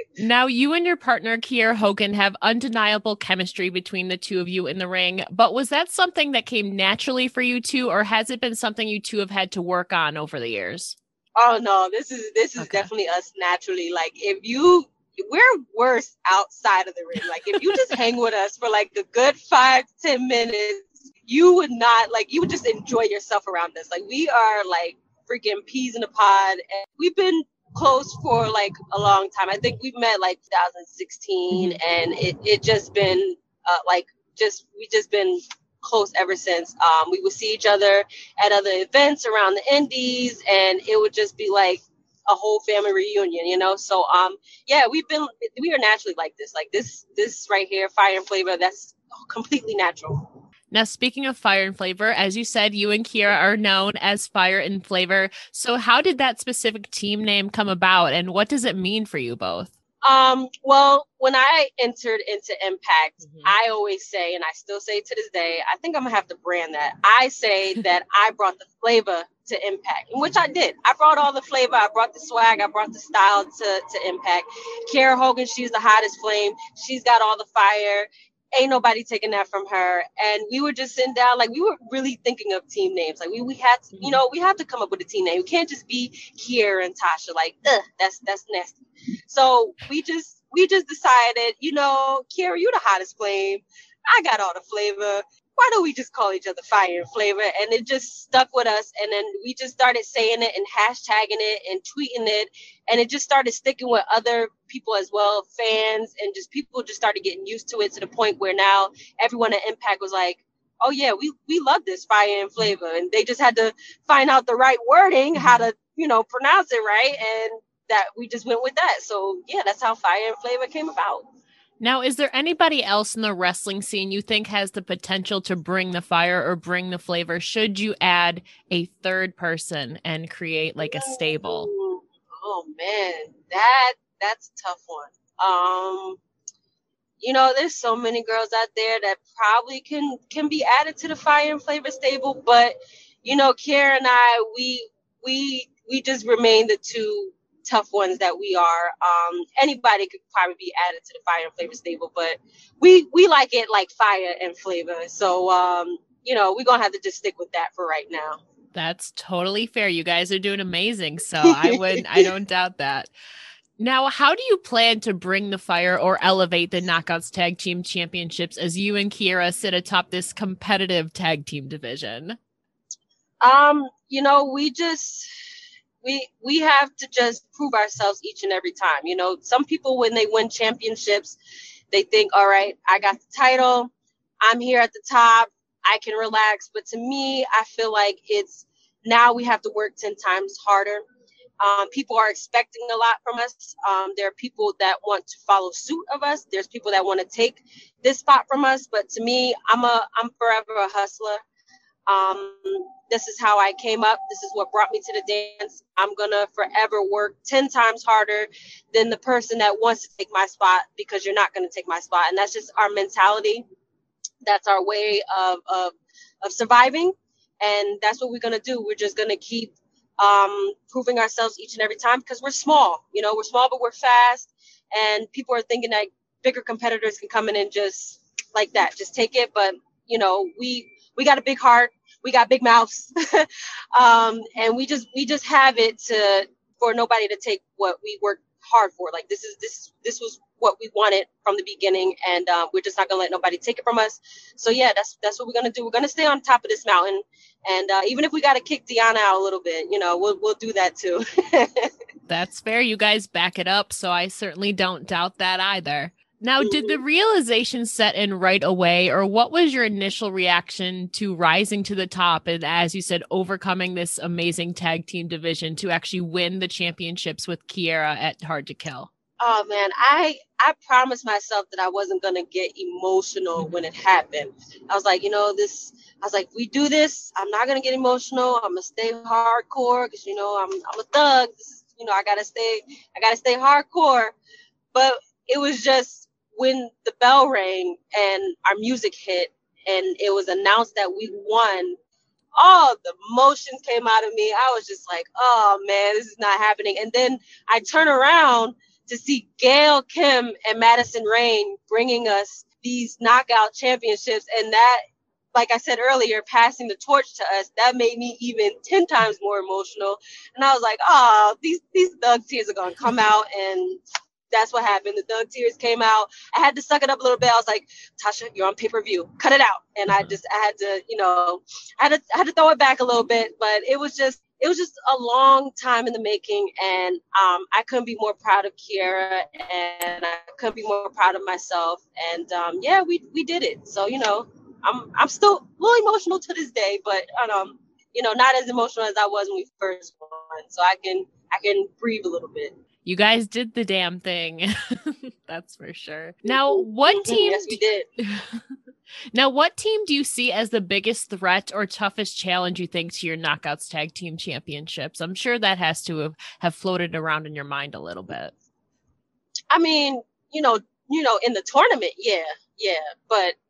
now, you and your partner, Kiera Hogan, have undeniable chemistry between the two of you in the ring. But was that something that came naturally for you two, or has it been something you two have had to work on over the years? Oh no, this is this is okay. definitely us naturally. Like if you we're worse outside of the ring. Like if you just hang with us for like a good five, ten minutes, you would not like you would just enjoy yourself around us. Like we are like freaking peas in a pod. And we've been close for like a long time. I think we've met like 2016 mm-hmm. and it, it just been uh, like just we just been close ever since. Um, we would see each other at other events around the Indies, and it would just be like a whole family reunion, you know. So um, yeah, we've been we are naturally like this, like this this right here, fire and flavor. That's completely natural. Now, speaking of fire and flavor, as you said, you and Kiera are known as Fire and Flavor. So, how did that specific team name come about, and what does it mean for you both? Um, well, when I entered into Impact, mm-hmm. I always say, and I still say to this day, I think I'm gonna have to brand that. I say that I brought the flavor to Impact, which I did. I brought all the flavor, I brought the swag, I brought the style to, to Impact. Kiera Hogan, she's the hottest flame. She's got all the fire ain't nobody taking that from her. And we were just sitting down, like we were really thinking of team names. Like we, we had to, you mm-hmm. know, we have to come up with a team name. We can't just be Kiera and Tasha. Like, ugh, that's that's nasty. So we just we just decided, you know, Kiera, you the hottest flame. I got all the flavor why don't we just call each other fire and flavor? And it just stuck with us. And then we just started saying it and hashtagging it and tweeting it. And it just started sticking with other people as well fans. And just people just started getting used to it to the point where now everyone at impact was like oh yeah we we love this fire and flavor. And they just had to find out the right wording how to you know pronounce it right. And that we just went with that. So yeah that's how fire and flavor came about now, is there anybody else in the wrestling scene you think has the potential to bring the fire or bring the flavor? Should you add a third person and create like a stable? Oh man, that that's a tough one. Um, you know, there's so many girls out there that probably can can be added to the fire and flavor stable, but you know, Kiera and I, we we we just remain the two tough ones that we are. Um, anybody could probably be added to the fire and flavor stable, but we we like it like fire and flavor. So um, you know, we're gonna have to just stick with that for right now. That's totally fair. You guys are doing amazing. So I would I don't doubt that. Now, how do you plan to bring the fire or elevate the Knockouts Tag Team Championships as you and Kiera sit atop this competitive tag team division? Um, you know, we just we we have to just prove ourselves each and every time. You know, some people when they win championships, they think, all right, I got the title, I'm here at the top, I can relax. But to me, I feel like it's now we have to work 10 times harder. Um, people are expecting a lot from us. Um, there are people that want to follow suit of us. There's people that want to take this spot from us. But to me, I'm a I'm forever a hustler. Um, this is how I came up. This is what brought me to the dance. I'm gonna forever work 10 times harder than the person that wants to take my spot because you're not gonna take my spot. And that's just our mentality. That's our way of of, of surviving. And that's what we're gonna do. We're just gonna keep um, proving ourselves each and every time because we're small. You know, we're small, but we're fast. And people are thinking that bigger competitors can come in and just like that, just take it. But you know, we we got a big heart, we got big mouths, um, and we just we just have it to for nobody to take what we worked hard for. Like this is this this was what we wanted from the beginning, and uh, we're just not gonna let nobody take it from us. So yeah, that's that's what we're gonna do. We're gonna stay on top of this mountain, and uh, even if we gotta kick Deanna out a little bit, you know, we'll we'll do that too. that's fair. You guys back it up, so I certainly don't doubt that either. Now, did the mm-hmm. realization set in right away, or what was your initial reaction to rising to the top and, as you said, overcoming this amazing tag team division to actually win the championships with Kiera at Hard to Kill? Oh man, I I promised myself that I wasn't gonna get emotional when it happened. I was like, you know, this. I was like, we do this. I'm not gonna get emotional. I'm gonna stay hardcore because you know I'm I'm a thug. This is, you know, I gotta stay. I gotta stay hardcore. But it was just when the bell rang and our music hit and it was announced that we won, all the emotions came out of me. I was just like, oh man, this is not happening. And then I turn around to see Gail Kim and Madison Rayne bringing us these knockout championships. And that, like I said earlier, passing the torch to us, that made me even 10 times more emotional. And I was like, oh, these, these thug tears are going to come out and that's what happened. The Doug tears came out. I had to suck it up a little bit. I was like, Tasha, you're on pay per view. Cut it out. And I mm-hmm. just, I had to, you know, I had to, I had to throw it back a little bit. But it was just, it was just a long time in the making. And um, I couldn't be more proud of Kiera, and I couldn't be more proud of myself. And um, yeah, we we did it. So you know, I'm I'm still a little emotional to this day, but um, you know, not as emotional as I was when we first won. So I can I can breathe a little bit. You guys did the damn thing. That's for sure. Now, what team? yes, we did. now, what team do you see as the biggest threat or toughest challenge you think to your knockouts tag team championships? I'm sure that has to have, have floated around in your mind a little bit. I mean, you know, you know, in the tournament, yeah, yeah, but